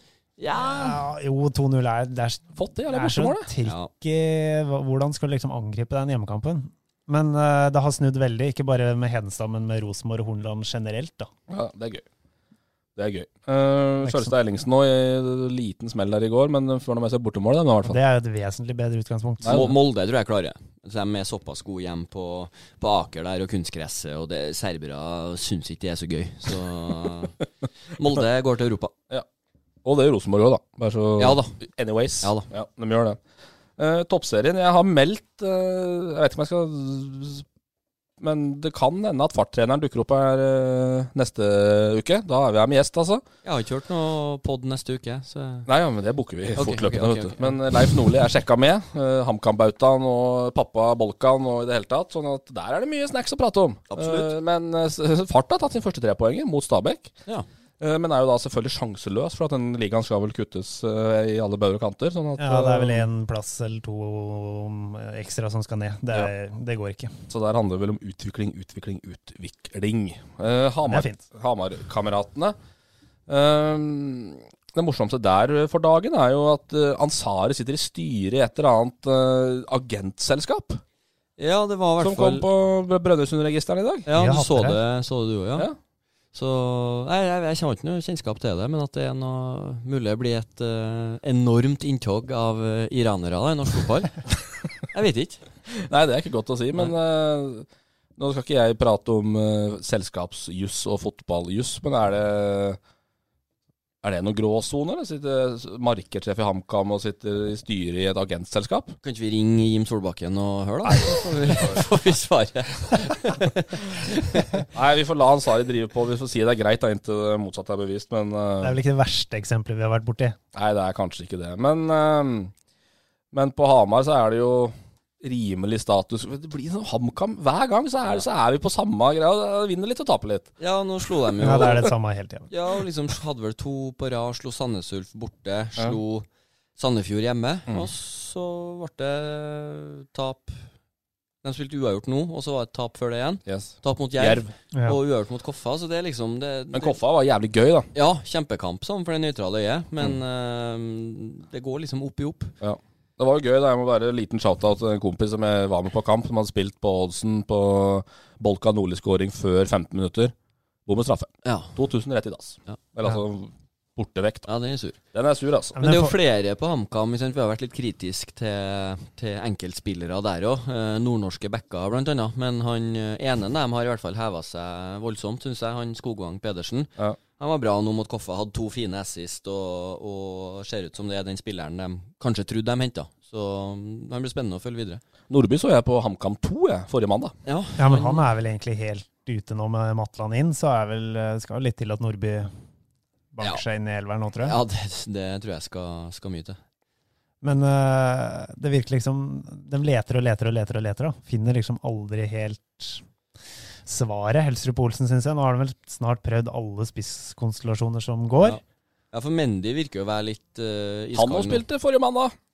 Ja. Ja, jo, 2-0 er Det er, Fått det, Ah. det eller er så bortemål, det? trikk Ja. i hva- Hvordan skal du liksom angripe den hjemmekampen? Men eh, det har snudd veldig, ikke bare med Hedenstad, men med Rosenborg og Hornland generelt. da. Ja, det er gøy. Det er gøy. Eh, Sjølstad Ellingsen nå, i liten smell der i går, men får nå med seg bortemål, den, i hvert fall. Det er jo et vesentlig bedre utgangspunkt. Nei, Mo- Molde tror jeg klarer det. Så De er såpass gode hjem på, på Aker der og kunstgresset, og det, serbere syns ikke det er så gøy. Så Molde går til Europa. Og det er Rosenborg òg, da. Bare så Ja da. Anyways. Ja da. de gjør det. Eh, toppserien Jeg har meldt eh, Jeg vet ikke om jeg skal Men det kan hende at farttreneren dukker opp her eh, neste uke. Da er vi her med gjest, altså. Jeg har ikke hørt noe pod neste uke, så Nei, ja, men det booker vi Ok, fortløpende. ok, ok, vet ok. du. Men eh, Leif Nordli er sjekka med. eh, HamKam-bautaen og pappa Bolkan og i det hele tatt. Sånn at der er det mye snacks å prate om. Absolutt. Eh, men eh, s- Fart har tatt sin første trepoenger mot Stabæk. ja. Eh, men er jo da selvfølgelig sjanseløs, for at den ligaen skal vel kuttes eh, i alle bauger og kanter. Sånn at, Ja, det er vel eh, en plass eller to eh, ekstra som skal ned. Det, er, det går ikke. Så der handler det vel om utvikling, utvikling, utvikling. Eh, Det er Hamar- fint. Hamar-kameratene. Eh, det morsomste der for dagen er jo at eh, Ansari sitter i styret i et eller annet eh, agentselskap ja, det var i som hvert kom fall på Brønnøysundregisteren i dag. Ja, Vi har du hatt så det. det, så det du òg, ja. Ja. Så nei, jeg, jeg har ikke noe kjennskap til det, men at det er noe mulig blir et eh, enormt inntog av eh, iranere da, i norsk fotball. jeg vet ikke. Nei, det er ikke godt å si, men eh, nå skal ikke jeg prate om eh, selskapsjuss og fotballjuss, men er det er det noen gråsoner? eller? Sitter markedssjef i HamKam og sitter i styret i et agentselskap? Kan ikke vi ringe Jim Solbakken og høre, da? Så får vi- får vi svaret. Nei, vi får la Ansari drive på. Vi får si det er greit da, inntil det motsatte er bevist, men eh, Det er vel ikke det verste eksempelet vi har vært borti. Nei, det er kanskje ikke det. Men, eh, men på Hamar så er det jo rimelig status. Det blir sånn HamKam. Hver gang så er, så er vi på samme greia. Vinner litt og taper litt. Ja, nå slo de jo Ja, det er det samme hele tida. Ja, og liksom hadde vel to på rad. Slo Sandnes Ulf borte, slo Sandefjord hjemme. Mm. Og så ble det tap. De spilte uavgjort nå, og så var det et tap før det igjen. Tap mot Jerv, Jerv. Ja. og uavgjort mot Koffa. Så det er liksom det, Men Koffa var jævlig gøy, da. Ja, kjempekamp sånn for det nøytrale øyet, men eh, det går liksom opp i opp. Det var jo gøy. da, Jeg må bare en liten shout-out til en kompis som jeg var med på kamp, som hadde spilt på oddsen på Bolka Nordli-skåring før 15 minutter. Bom med straffe. Ja. 2000 rett i dass. Ja. Eller altså bortevekt. da. ja, den er sur. Den er sur, altså. Men Men det er jeg jo får- flere på HamKam. ikke sant? Vi har vært litt kritiske til, til enkeltspillere der òg. Nordnorske backer, blant annet. Men han eh, ene av dem har i hvert fall heva seg voldsomt, syns jeg. Han Skogvang Pedersen. Ja. Han var bra nå mot Koffa. Hadde to fine assist og, og ser ut som det er den spilleren de kanskje trodde de henta. Så mm, han blir spennende å følge videre. Nordby så jeg på HamKam 2 jeg, forrige mandag. Ja, Ja, men han er vel egentlig helt ute nå med Matland inn, så er vel, eh, skal jo litt til at Nordby banker Ja. seg inn i elveren nå, tror jeg. ja det, det tror jeg skal, skal mye til. Men eh, det virker liksom De leter og leter og leter og leter, da. Finner liksom aldri helt svaret. Helserud på Olsen, syns jeg. Nå har han vel snart prøvd alle spisskonstellasjoner som går. Ja. Ja, for Mendy virker jo å være litt uh, Han òg spilte forrige mandag.